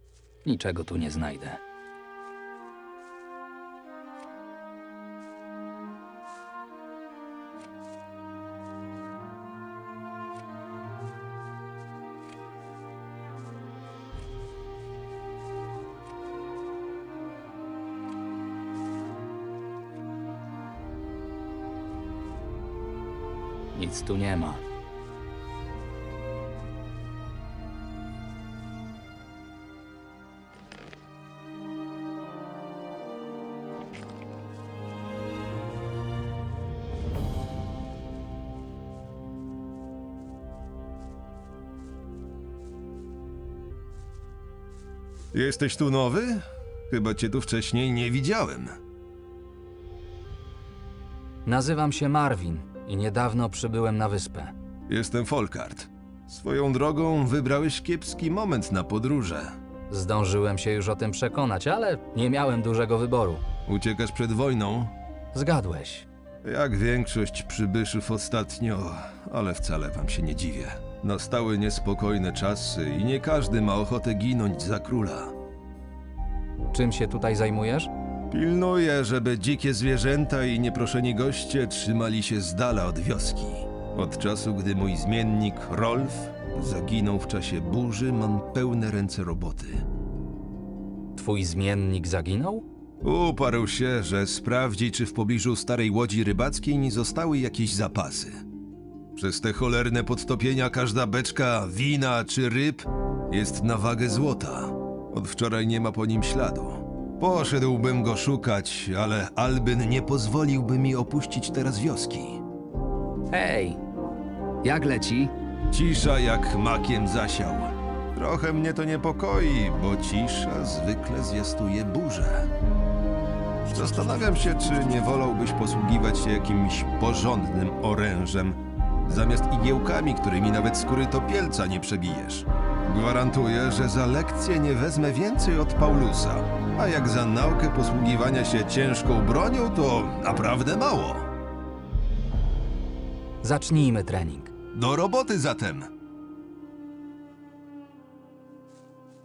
Niczego tu nie znajdę. Nic tu nie ma. Jesteś tu nowy? Chyba cię tu wcześniej nie widziałem. Nazywam się Marvin i niedawno przybyłem na wyspę. Jestem Folkart. Swoją drogą wybrałeś kiepski moment na podróże. Zdążyłem się już o tym przekonać, ale nie miałem dużego wyboru. Uciekasz przed wojną? Zgadłeś. Jak większość przybyszów ostatnio, ale wcale wam się nie dziwię. Nastały niespokojne czasy i nie każdy ma ochotę ginąć za króla. Czym się tutaj zajmujesz? Pilnuję, żeby dzikie zwierzęta i nieproszeni goście trzymali się z dala od wioski. Od czasu, gdy mój zmiennik Rolf zaginął w czasie burzy, mam pełne ręce roboty. Twój zmiennik zaginął? Uparł się, że sprawdzi, czy w pobliżu starej łodzi rybackiej nie zostały jakieś zapasy. Przez te cholerne podtopienia każda beczka wina czy ryb jest na wagę złota. Od wczoraj nie ma po nim śladu. Poszedłbym go szukać, ale Albyn nie pozwoliłby mi opuścić teraz wioski. Hej! Jak leci? Cisza jak makiem zasiał. Trochę mnie to niepokoi, bo cisza zwykle zwiastuje burzę. Zastanawiam się, czy nie wolałbyś posługiwać się jakimś porządnym orężem, zamiast igiełkami, którymi nawet skóry topielca nie przebijesz. Gwarantuję, że za lekcję nie wezmę więcej od Paulusa, a jak za naukę posługiwania się ciężką bronią, to naprawdę mało. Zacznijmy trening. Do roboty zatem!